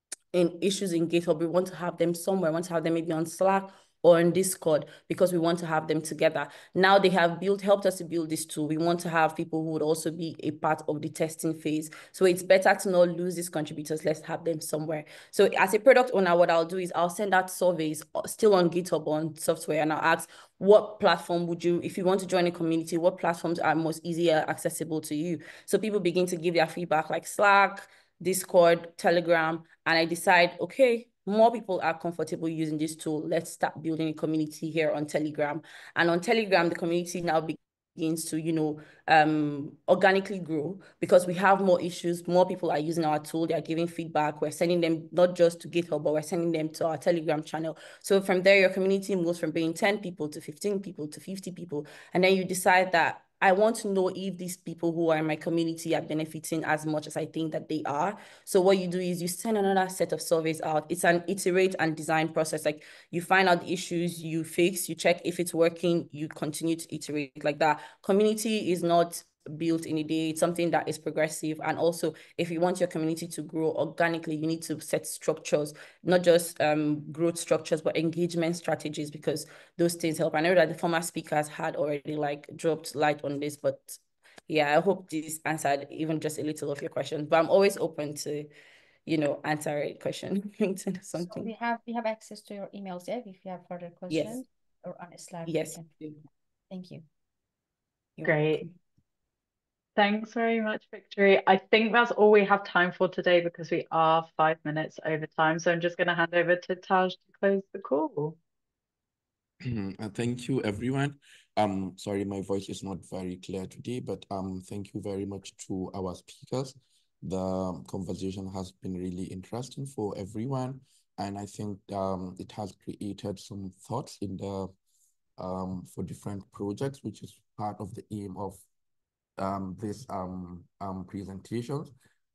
in issues in GitHub. We want to have them somewhere. We want to have them maybe on Slack or in Discord because we want to have them together. Now they have built, helped us to build this tool. We want to have people who would also be a part of the testing phase. So it's better to not lose these contributors. Let's have them somewhere. So as a product owner, what I'll do is I'll send out surveys uh, still on GitHub on software and I'll ask what platform would you, if you want to join a community, what platforms are most easier accessible to you? So people begin to give their feedback like Slack, Discord, Telegram, and I decide, okay, more people are comfortable using this tool. Let's start building a community here on Telegram. And on Telegram, the community now begins to, you know, um, organically grow because we have more issues. More people are using our tool. They are giving feedback. We're sending them not just to GitHub, but we're sending them to our Telegram channel. So from there, your community moves from being 10 people to 15 people to 50 people. And then you decide that I want to know if these people who are in my community are benefiting as much as I think that they are. So what you do is you send another set of surveys out. It's an iterate and design process. Like you find out the issues, you fix, you check if it's working, you continue to iterate like that. Community is not built in a day. It's something that is progressive. And also, if you want your community to grow organically, you need to set structures, not just um, growth structures, but engagement strategies, because those things help. I know that the former speakers had already like dropped light on this, but yeah, I hope this answered even just a little of your question. But I'm always open to, you know, answer a question. something. So we have we have access to your emails, yeah, if you have further questions yes. or on a Slack. Yes. Thank you. You're Great. Welcome. Thanks very much, Victory. I think that's all we have time for today because we are five minutes over time. So I'm just going to hand over to Taj to close the call. Uh, thank you, everyone. Um, sorry, my voice is not very clear today, but um, thank you very much to our speakers. The conversation has been really interesting for everyone, and I think um, it has created some thoughts in the um for different projects, which is part of the aim of um, this um, um, presentations.